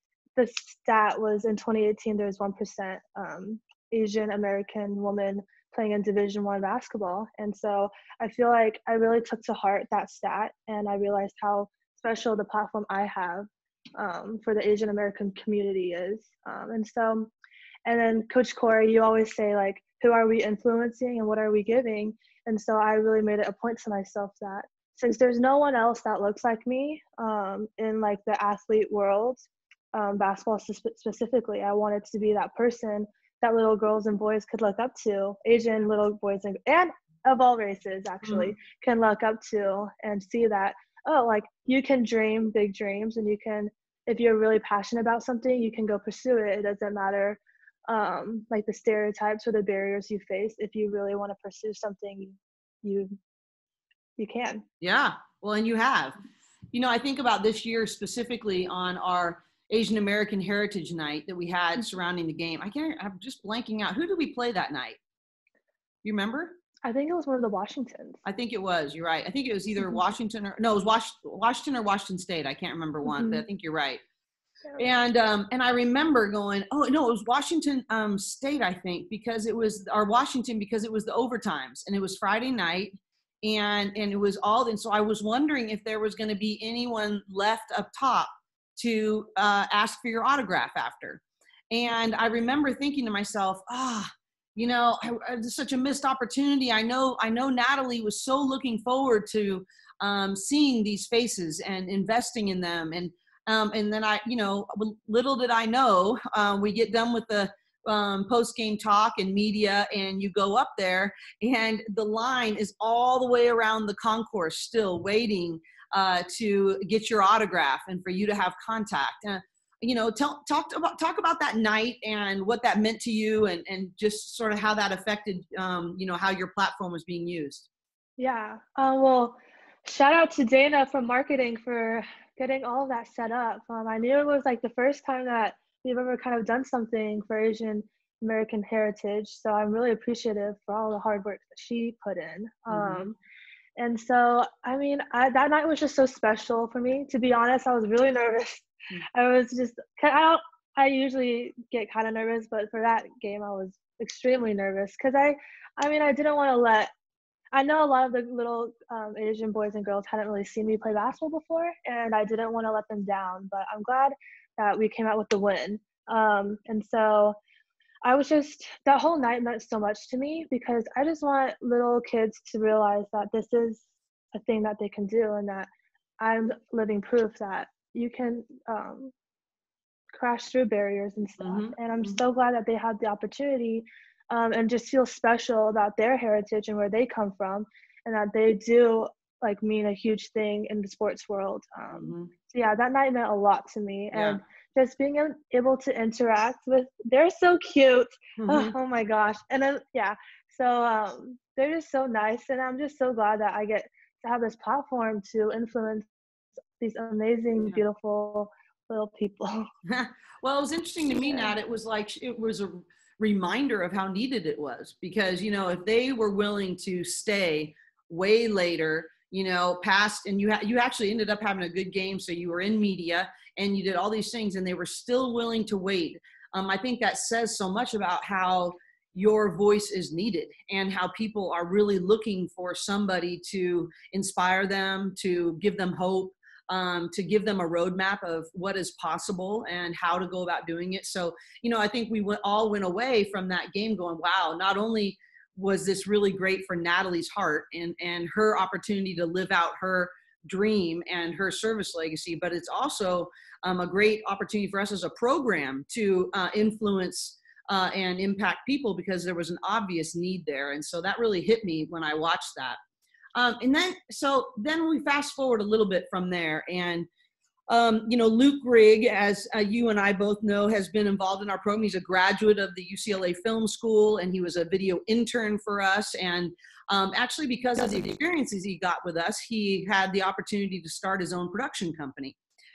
the stat was in 2018 there was 1% um, Asian American woman playing in Division One basketball, and so I feel like I really took to heart that stat, and I realized how special the platform I have um, for the Asian American community is. Um, and so, and then Coach Cori, you always say like, who are we influencing and what are we giving? And so I really made it a point to myself that since there's no one else that looks like me um, in like the athlete world, um, basketball specifically, I wanted to be that person that little girls and boys could look up to, Asian little boys and, and of all races actually mm-hmm. can look up to and see that oh like you can dream big dreams and you can if you're really passionate about something you can go pursue it. It doesn't matter um, like the stereotypes or the barriers you face. If you really want to pursue something you you can. Yeah. Well and you have. You know i think about this year specifically on our asian american heritage night that we had mm-hmm. surrounding the game i can't i'm just blanking out who did we play that night you remember I think it was one of the Washingtons. I think it was. You're right. I think it was either mm-hmm. Washington or no, it was Was- Washington or Washington State. I can't remember one, mm-hmm. but I mm-hmm. think you're right. And um, and I remember going, oh no, it was Washington um, State, I think, because it was our Washington because it was the overtimes and it was Friday night, and and it was all. And so I was wondering if there was going to be anyone left up top to uh, ask for your autograph after. And I remember thinking to myself, ah, you know, I, I, such a missed opportunity. I know, I know Natalie was so looking forward to um, seeing these faces and investing in them. And, um, and then I, you know, little did I know, uh, we get done with the um, post game talk and media, and you go up there, and the line is all the way around the concourse, still waiting uh, to get your autograph and for you to have contact. Uh, you know, tell, talk about talk about that night and what that meant to you, and and just sort of how that affected, um, you know, how your platform was being used. Yeah. Uh, well, shout out to Dana from marketing for getting all of that set up. Um, I knew it was like the first time that we've ever kind of done something for Asian American heritage, so I'm really appreciative for all the hard work that she put in. Mm-hmm. And so, I mean, I, that night was just so special for me. To be honest, I was really nervous Mm. I was just I don't I usually get kind of nervous, but for that game I was extremely nervous because I I mean I didn't want to let I know a lot of the little um, Asian boys and girls hadn't really seen me play basketball before, and I didn't want to let them down. But I'm glad that we came out with the win. Um, and so I was just that whole night meant so much to me because I just want little kids to realize that this is a thing that they can do, and that I'm living proof that you can um, crash through barriers and stuff. Mm-hmm. And I'm mm-hmm. so glad that they had the opportunity um, and just feel special about their heritage and where they come from, and that they do like mean a huge thing in the sports world. Um, mm-hmm. So yeah, that night meant a lot to me, yeah. Just being able to interact with they're so cute. Oh, mm-hmm. Oh, oh, my gosh, and yeah, so um, they're just so nice, and I'm just so glad that I get to have this platform to influence these amazing, beautiful little people. well, it was interesting to me, Nat. It was like it was a reminder of how needed it was because you know if they were willing to stay way later, you know, past and you ha- you actually ended up having a good game, so you were in media and you did all these things, and they were still willing to wait. Um, I think that says so much about how your voice is needed and how people are really looking for somebody to inspire them, to give them hope, um, to give them a roadmap of what is possible and how to go about doing it. So, you know, I think we all went away from that game going, wow, not only was this really great for Natalie's heart and, and her opportunity to live out her dream and her service legacy, but it's also um, a great opportunity for us as a program to uh, influence uh, and impact people because there was an obvious need there. And so that really hit me when I watched that. Um, and then, so then we fast forward a little bit from there. And, um, you know, Luke Rigg, as uh, you and I both know, has been involved in our program. He's a graduate of the UCLA Film School and he was a video intern for us. And um, actually, because of the experiences he got with us, he had the opportunity to start his own production company.